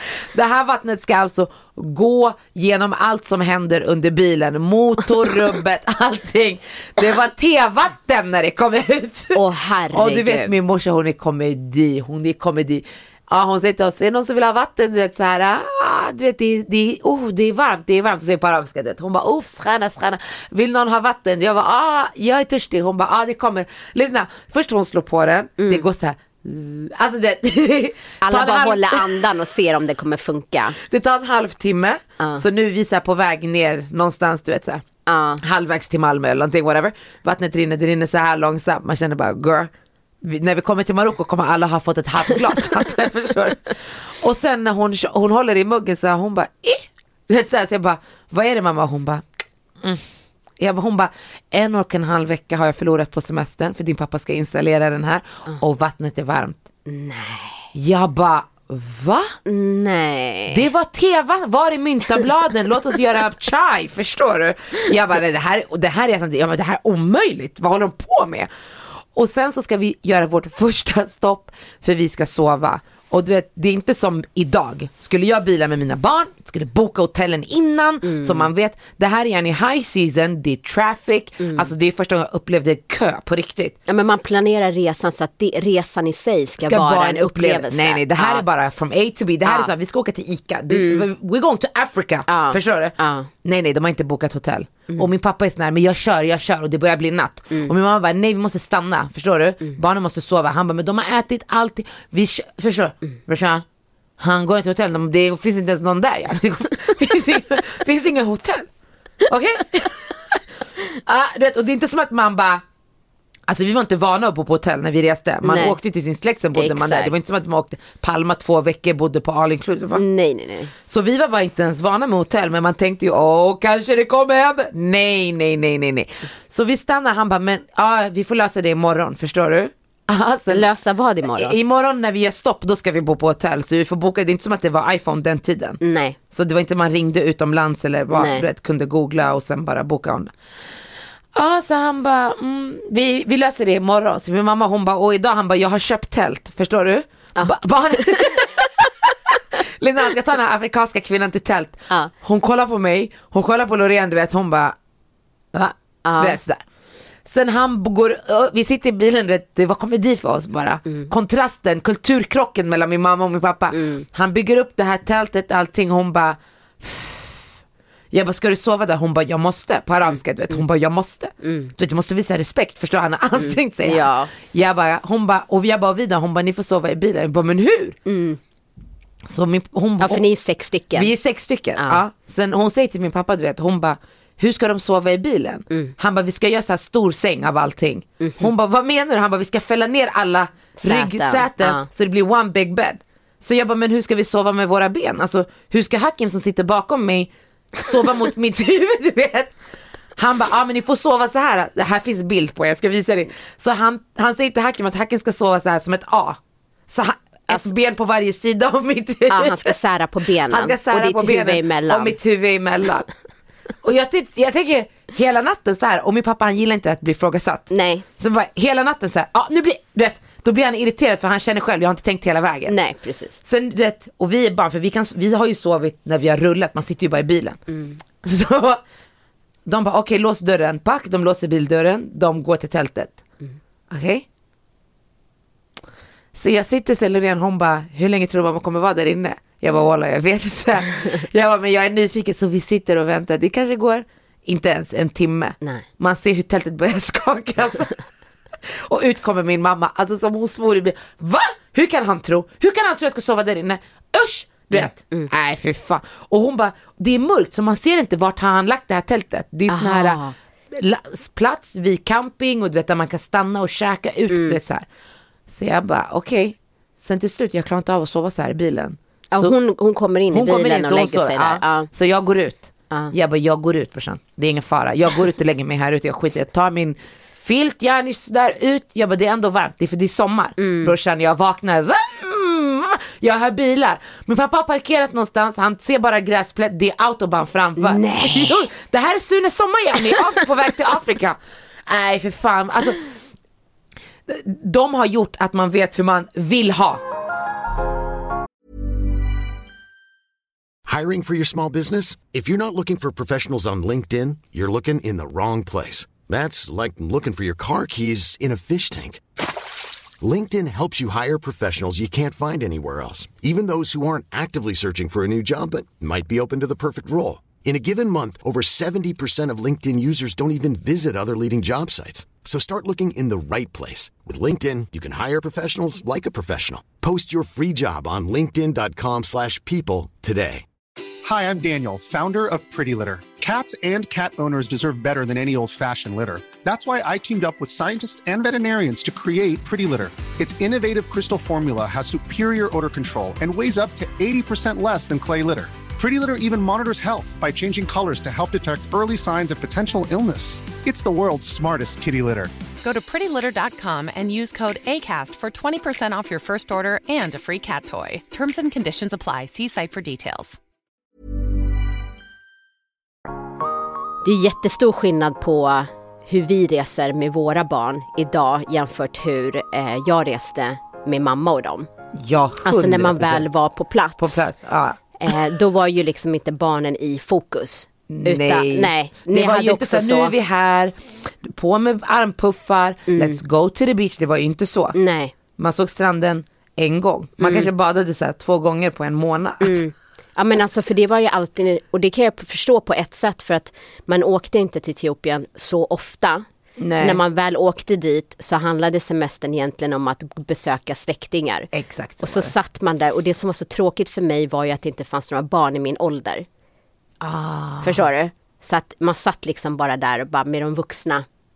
Det här vattnet ska alltså gå genom allt som händer under bilen. Motor, rubbet, allting. Det var tevatten när det kom ut. Åh herregud. Och du vet min morsa hon är komedi, hon är komedi. Ja hon säger till oss, är det någon som vill ha vatten? Du vet så här, ah, du vet det, det, oh, det är varmt, det är varmt. Så säger på arabiska, du vet. Hon bara, oh sköna, sköna. Vill någon ha vatten? Jag bara, ah, jag är törstig. Hon bara, ah det kommer. Lyssna, först hon slår på den, det går så här. Alltså det, Mm. Alla bara halv- håller andan och ser om det kommer funka. det tar en halvtimme. Ja. Så nu är vi så på väg ner någonstans, du vet så här. Ja. Halvvägs till Malmö eller någonting, whatever. Vattnet rinner, det rinner så här långsamt. Man känner bara, girl. När vi kommer till Marocko kommer alla ha fått ett halvt glas vatten, förstår? Och sen när hon, hon håller i muggen så hon bara, eh. Du vet så, här, så jag bara, vad är det mamma? Hon bara, mm. jag bara, hon bara, en och en halv vecka har jag förlorat på semestern för din pappa ska installera den här och vattnet är varmt. Nej. Jag bara, va? Nej. Det var teva, var är myntabladen? Låt oss göra chai, förstår du? Jag bara, det här, det här är, jag bara, det här är omöjligt, vad håller de på med? Och sen så ska vi göra vårt första stopp för vi ska sova. Och du vet, det är inte som idag. Skulle jag bila med mina barn, skulle boka hotellen innan, så man vet. Det här är en i high season, det är traffic, alltså det är första gången jag upplevde kö på riktigt. Ja, men man planerar resan så att det, resan i sig ska, vara en upplevelse. Nej nej det här Ja. är bara from A to B. Det här Ja. är så här, vi ska åka till ICA. Det, We're going to Africa. Ja. Förstår du? Nej nej de har inte bokat hotell. Och min pappa är sån här, men jag kör, jag kör och det börjar bli natt. Och min mamma bara, nej vi måste stanna. Förstår du? Barnen måste sova. Han bara, men de har ätit allting. Vi kör, förstår du? Brorsan, Han går inte till hotell, De- det finns inte ens någon där. Ja. Det finns inga hotell. Okej? Ja, du vet, och det är inte som att man bara Alltså vi var inte vana att bo på hotell när vi reste. Man Nej. åkte till sin släkt, sen bodde man där. Exakt. Det var inte som att man åkte Palma två veckor, bodde på all inclusive. va? Nej, nej, nej. Så vi var bara inte ens vana med hotell, men man tänkte ju åh, kanske det kommer hända. Nej, nej, nej, nej, nej. Så vi stannade, han bara, men ja, vi får lösa det imorgon, förstår du? Alltså, Lösa vad imorgon? imorgon när vi gör stopp, då ska vi bo på hotell. Så vi får boka, det är inte som att det var iPhone den tiden. Nej. Så det var inte man ringde utomlands eller vad, vet, kunde googla och sen bara boka om. Ja, så han bara, mm, vi, vi löser det imorgon. Så min mamma hon bara, och idag han bara, jag har köpt tält, förstår du? Ba- barn... Linda han ska ta den här afrikanska kvinnan till tält. Ja. Hon kollar på mig, hon kollar på Loreen, du vet, hon bara, va? Ja. Du vet, sådär. Sen han går, vi sitter i bilen, vet, det var komedi för oss bara. Mm. Kontrasten, kulturkrocken mellan min mamma och min pappa. Han bygger upp det här tältet, allting, hon bara jag bara, ska du sova där? Hon bara, jag måste. På arabiska, du vet. Hon bara, jag måste. Du vet, du måste visa respekt, förstår du? Han har ansträngt sig. Mm. Ja. Jag bara, hon bara, och jag bara vidare, hon bara, ni får sova i bilen. Jag bara, men hur? Så min, hon, Mm. Ja, för ni är sex stycken. vi är sex stycken. Ja. Ja. Sen hon säger till min pappa, du vet, hon bara, hur ska de sova i bilen? Mm. Han bara, vi ska göra så här stor säng av allting. Hon bara, vad menar du? Han bara, vi ska fälla ner alla Säten. ryggsäten Ja. så det blir one big bed. Så jag bara, men hur ska vi sova med våra ben? Alltså hur ska Hakim som sitter bakom mig sova mot mitt huvud, du vet? Han bara, ja ah, men ni får sova så här. Det här finns bild på, jag ska visa dig. Så han, han säger till Hakim att Hakim ska sova så här som ett A. Så han, ett ben på varje sida av mitt huvud. Ja, han ska sära på benen. Han ska sära och på benen emellan. och mitt huvud emellan. och jag, jag tänker hela natten så här, och min pappa han gillar inte att bli ifrågasatt. Nej, Så bara hela natten så här, ja nu blir, du vet, då blir han irriterad för han känner själv, jag har inte tänkt hela vägen. nej precis. Sen du vet, och vi är barn, för vi, kan, vi har ju sovit när vi har rullat, man sitter ju bara i bilen. Mm. Så De bara okej lås dörren, pack, de låser bildörren, de går till tältet. Okej? Så jag sitter så Loreen, hon bara, hur länge tror du man kommer vara där inne? Jag bara, walla jag vet inte. Jag bara, men jag är nyfiken så vi sitter och väntar. Det kanske går, inte ens en timme. Nej. Man ser hur tältet börjar skakas. och ut kommer min mamma, alltså som hon svor i. Va? Hur kan han tro? Hur kan han tro jag ska sova där inne? Usch! Du vet. Nej för fan. Och hon bara, det är mörkt så man ser inte vart han lagt det här tältet. Det är sån här Aha. la- plats vid camping och du vet där man kan stanna och käka ut. Du vet, så, här. så jag bara okej. Sen till slut, jag klarar inte av att sova så här i bilen. Ja, så, hon, hon kommer in i bilen in, och lägger sig där. Ja. Så jag går ut. Ja. Jag bara, jag går ut brorsan. Det är ingen fara. Jag går ut och lägger mig här ute. Jag skiter Jag tar min filt, järnish där ut. Jag bara, det är ändå varmt. Det är för det är sommar. Mm. Brorsan, jag vaknar. Jag hör bilar. Min pappa har parkerat någonstans. Han ser bara gräsplätt. Det är autobahn framför. Nej. Jo, det här är Sune Sommar igen. På väg till Afrika. Nej, för fan. Alltså, de har gjort att man vet hur man vill ha. Hiring for your small business? If you're not looking for professionals on LinkedIn, you're looking in the wrong place. That's like looking for your car keys in a fish tank. LinkedIn helps you hire professionals you can't find anywhere else, even those who aren't actively searching for a new job but might be open to the perfect role. In a given month, over 70% of LinkedIn users don't even visit other leading job sites. So start looking in the right place. With LinkedIn, you can hire professionals like a professional. Post your free job on linkedin.com/people slash people today. Hi, I'm Daniel, founder of Pretty Litter. Cats and cat owners deserve better than any old fashioned litter. That's why I teamed up with scientists and veterinarians to create Pretty Litter. Its innovative crystal formula has superior odor control and weighs up to 80% less than clay litter. Pretty Litter even monitors health by changing colors to help detect early signs of potential illness. It's the world's smartest kitty litter. Go to prettylitter.com and use code ACAST for 20% off your first order and a free cat toy. Terms and conditions apply. See site for details. Det är jättestor skillnad på hur vi reser med våra barn idag jämfört hur eh, jag reste med mamma och dem. Ja, Alltså när man 100%. väl var på plats. På plats, ja. Eh, då var ju liksom inte barnen i fokus. Utan, nej. nej. Ni det var ju inte så, så. nu är vi här, på med armpuffar, let's go to the beach. Det var ju inte så. Nej. Man såg stranden en gång. Man Mm. kanske badade så här två gånger på en månad. Ja men alltså för det var ju alltid, och det kan jag förstå på ett sätt för att man åkte inte till Etiopien så ofta. Nej. Så när man väl åkte dit så handlade semestern egentligen om att besöka släktingar. Exakt så Och så satt man där och det som var så tråkigt för mig var ju att det inte fanns några barn i min ålder. Ah. Förstår du? Så att man satt liksom bara där och bara med de vuxna.